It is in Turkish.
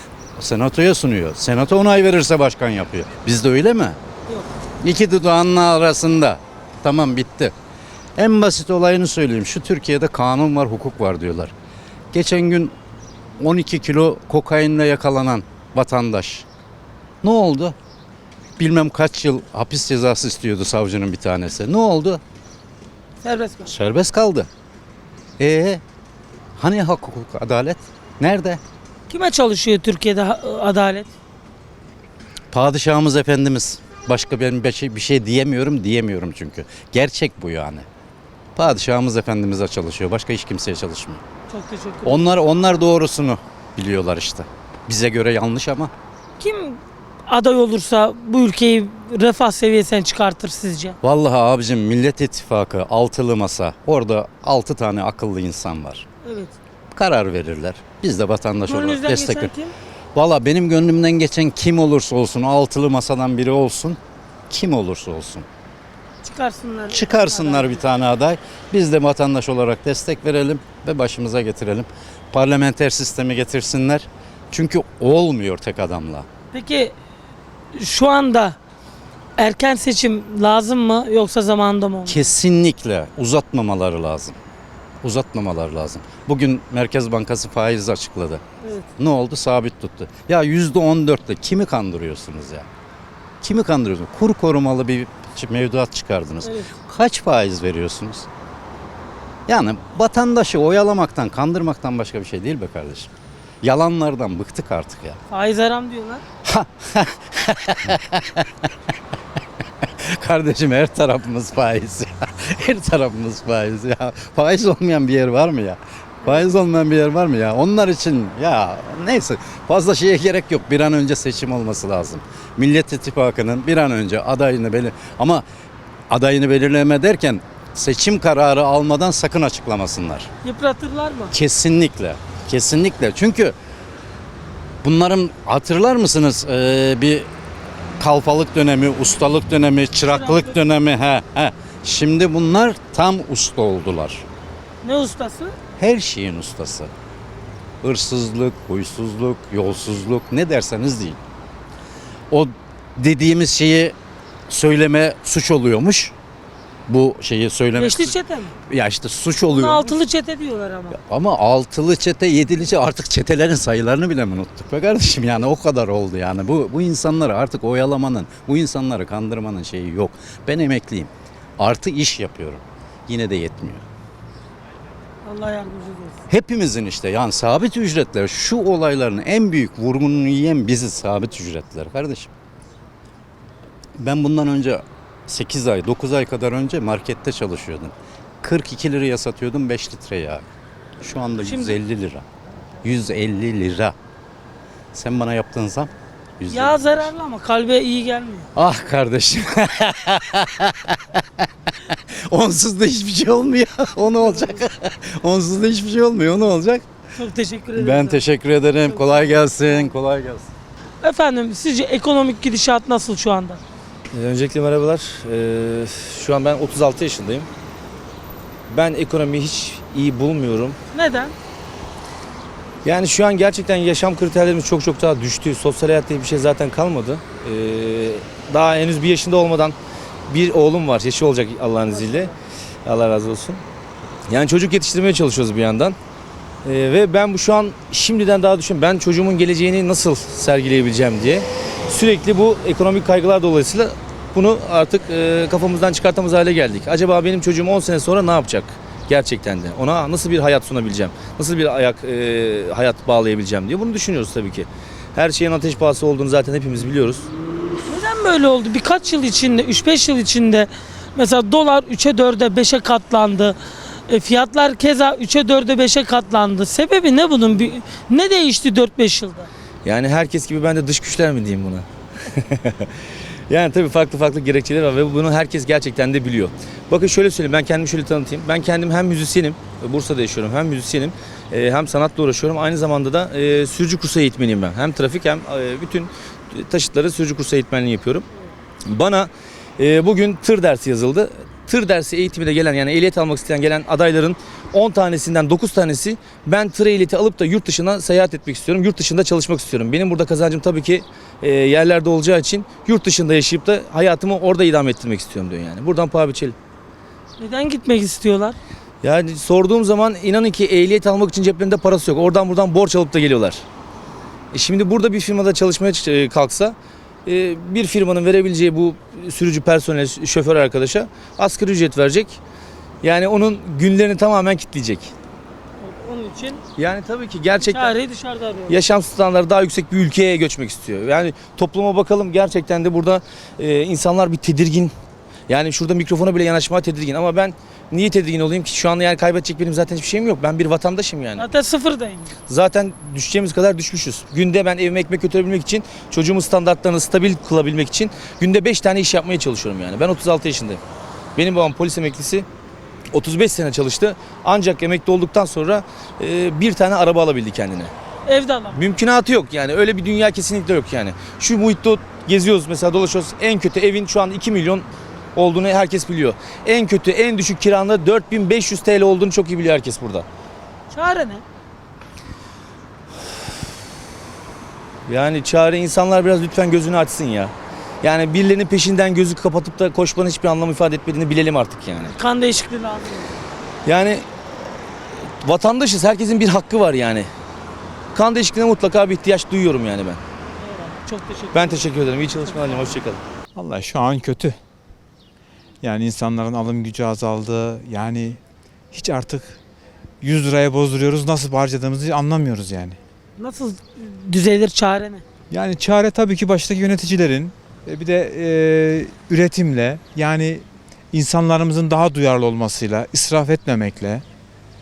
senatoya sunuyor. Senato onay verirse başkan yapıyor. Bizde öyle mi? Yok. İki dudağının arasında. Tamam bitti. En basit olayını söyleyeyim. Şu Türkiye'de kanun var, hukuk var diyorlar. Geçen gün 12 kilo kokainle yakalanan vatandaş. Ne oldu? Bilmem kaç yıl hapis cezası istiyordu savcının bir tanesi. Ne oldu? Serbest mi? Serbest kaldı. Ee, hani hak, hukuk, adalet? Nerede? Kime çalışıyor Türkiye'de adalet? Padişahımız efendimiz. Başka ben bir şey, bir şey diyemiyorum, diyemiyorum çünkü. Gerçek bu yani. Padişahımız efendimize çalışıyor. Başka hiç kimseye çalışmıyor. Çok teşekkür ederim. Onlar onlar doğrusunu biliyorlar işte. Bize göre yanlış ama Kim aday olursa bu ülkeyi refah seviyesine çıkartır sizce? vallahi abicim Millet İttifakı altılı masa. Orada altı tane akıllı insan var. Evet. Karar verirler. Biz de vatandaş olarak Gönlünüzden destek geçen kim? Valla benim gönlümden geçen kim olursa olsun, altılı masadan biri olsun, kim olursa olsun. Çıkarsınlar. Çıkarsınlar bir tane aday. Biz de vatandaş olarak destek verelim ve başımıza getirelim. Parlamenter sistemi getirsinler. Çünkü olmuyor tek adamla. Peki şu anda erken seçim lazım mı yoksa zamanında mı? Kesinlikle uzatmamaları lazım. Uzatmamaları lazım. Bugün Merkez Bankası faiz açıkladı. Evet. Ne oldu? Sabit tuttu. Ya yüzde on dörtle kimi kandırıyorsunuz ya? Kimi kandırıyorsunuz? Kur korumalı bir mevduat çıkardınız. Evet. Kaç faiz veriyorsunuz? Yani vatandaşı oyalamaktan, kandırmaktan başka bir şey değil be kardeşim. Yalanlardan bıktık artık ya. Faiz haram diyorlar. Kardeşim her tarafımız faiz ya. Her tarafımız faiz ya. Faiz olmayan bir yer var mı ya? Faiz olmayan bir yer var mı ya? Onlar için ya neyse fazla şeye gerek yok. Bir an önce seçim olması lazım. Millet İttifakı'nın bir an önce adayını belir ama adayını belirleme derken seçim kararı almadan sakın açıklamasınlar. Yıpratırlar mı? Kesinlikle. Kesinlikle. Çünkü bunların hatırlar mısınız Ee, bir kalfalık dönemi, ustalık dönemi, çıraklık dönemi. He, he. Şimdi bunlar tam usta oldular. Ne ustası? Her şeyin ustası. Hırsızlık, huysuzluk, yolsuzluk ne derseniz deyin. O dediğimiz şeyi söyleme suç oluyormuş. Bu şeyi söyleme Beşli çete mi? ya işte suç oluyor. altılı çete diyorlar ama. Ama altılı çete, yedili çete artık çetelerin sayılarını bile mi unuttuk be kardeşim yani o kadar oldu yani. Bu bu insanları artık oyalamanın, bu insanları kandırmanın şeyi yok. Ben emekliyim. Artı iş yapıyorum. Yine de yetmiyor. Allah yardımcınız olsun. Hepimizin işte yani sabit ücretler şu olayların en büyük vurgununu yiyen biziz sabit ücretler kardeşim. Ben bundan önce 8 ay 9 ay kadar önce markette çalışıyordum. 42 liraya satıyordum 5 litre yağ. Şu anda Şimdi- 150 lira. 150 lira. Sen bana yaptığın zam 150. Yağ zararlı ama kalbe iyi gelmiyor. Ah kardeşim. Onsuz da hiçbir şey olmuyor. O ne olacak? Onsuz da hiçbir şey olmuyor. O ne olacak? Çok teşekkür ederim. Ben teşekkür ederim. Kolay gelsin. Kolay gelsin. Efendim sizce ekonomik gidişat nasıl şu anda? Ee, Öncelikle merhabalar. Ee, şu an ben 36 yaşındayım. Ben ekonomiyi hiç iyi bulmuyorum. Neden? Yani şu an gerçekten yaşam kriterlerimiz çok çok daha düştü. Sosyal hayat diye bir şey zaten kalmadı. Ee, daha henüz bir yaşında olmadan bir oğlum var. Yaşı olacak Allah'ın izniyle. Allah razı olsun. Yani çocuk yetiştirmeye çalışıyoruz bir yandan. Ee, ve ben bu şu an şimdiden daha düşünüyorum. Ben çocuğumun geleceğini nasıl sergileyebileceğim diye. Sürekli bu ekonomik kaygılar dolayısıyla bunu artık e, kafamızdan çıkartamaz hale geldik. Acaba benim çocuğum 10 sene sonra ne yapacak? Gerçekten de. Ona nasıl bir hayat sunabileceğim? Nasıl bir ayak e, hayat bağlayabileceğim diye bunu düşünüyoruz tabii ki. Her şeyin ateş pahası olduğunu zaten hepimiz biliyoruz. Neden böyle oldu? Birkaç yıl içinde, 3-5 yıl içinde mesela dolar 3'e 4'e 5'e katlandı. E, fiyatlar keza 3'e 4'e 5'e katlandı. Sebebi ne bunun? Bir, ne değişti 4-5 yılda? Yani herkes gibi ben de dış güçler mi diyeyim buna? yani tabii farklı farklı gerekçeler var ve bunu herkes gerçekten de biliyor. Bakın şöyle söyleyeyim ben kendimi şöyle tanıtayım. Ben kendim hem müzisyenim, Bursa'da yaşıyorum hem müzisyenim e, hem sanatla uğraşıyorum. Aynı zamanda da e, sürücü kursu eğitmeniyim ben. Hem trafik hem e, bütün taşıtları sürücü kursu eğitmenliği yapıyorum. Bana bugün tır dersi yazıldı. Tır dersi eğitimine gelen yani ehliyet almak isteyen gelen adayların 10 tanesinden 9 tanesi ben tır ehliyeti alıp da yurt dışına seyahat etmek istiyorum. Yurt dışında çalışmak istiyorum. Benim burada kazancım tabii ki e, yerlerde olacağı için yurt dışında yaşayıp da hayatımı orada idame ettirmek istiyorum diyor yani. Buradan paha biçelim. Neden gitmek istiyorlar? Yani sorduğum zaman inanın ki ehliyet almak için ceplerinde parası yok. Oradan buradan borç alıp da geliyorlar. E şimdi burada bir firmada çalışmaya e, kalksa e, bir firmanın verebileceği bu sürücü personel, şoför arkadaşa asgari ücret verecek. Yani onun günlerini tamamen kitleyecek. Onun için Yani tabii ki gerçekten çareyi dışarıda yaşam standartları daha yüksek bir ülkeye göçmek istiyor. Yani topluma bakalım gerçekten de burada e, insanlar bir tedirgin. Yani şurada mikrofona bile yanaşmaya tedirgin ama ben niye tedirgin olayım ki? Şu anda yani kaybedecek benim zaten hiçbir şeyim yok. Ben bir vatandaşım yani. Zaten sıfırdayım. Zaten düşeceğimiz kadar düşmüşüz. Günde ben evime ekmek götürebilmek için, çocuğumun standartlarını stabil kılabilmek için günde 5 tane iş yapmaya çalışıyorum yani. Ben 36 yaşındayım. Benim babam polis emeklisi. 35 sene çalıştı. Ancak emekli olduktan sonra e, bir tane araba alabildi kendine. Evde alamam. Mümkünatı yok yani. Öyle bir dünya kesinlikle yok yani. Şu muhitte geziyoruz mesela dolaşıyoruz. En kötü evin şu an 2 milyon olduğunu herkes biliyor. En kötü, en düşük kiranda 4500 TL olduğunu çok iyi biliyor herkes burada. Çare ne? Yani çare insanlar biraz lütfen gözünü açsın ya. Yani birilerinin peşinden gözü kapatıp da koşmanın hiçbir anlam ifade etmediğini bilelim artık yani. Kan değişikliği lazım. Yani vatandaşız. Herkesin bir hakkı var yani. Kan değişikliğine mutlaka bir ihtiyaç duyuyorum yani ben. Çok teşekkür Ben teşekkür ederim. İyi çalışmalar dilerim. Hoşçakalın. Vallahi şu an kötü. Yani insanların alım gücü azaldı. Yani hiç artık 100 liraya bozduruyoruz. Nasıl harcadığımızı anlamıyoruz yani. Nasıl düzelir çare ne? Yani çare tabii ki baştaki yöneticilerin e, bir de e, üretimle yani insanlarımızın daha duyarlı olmasıyla, israf etmemekle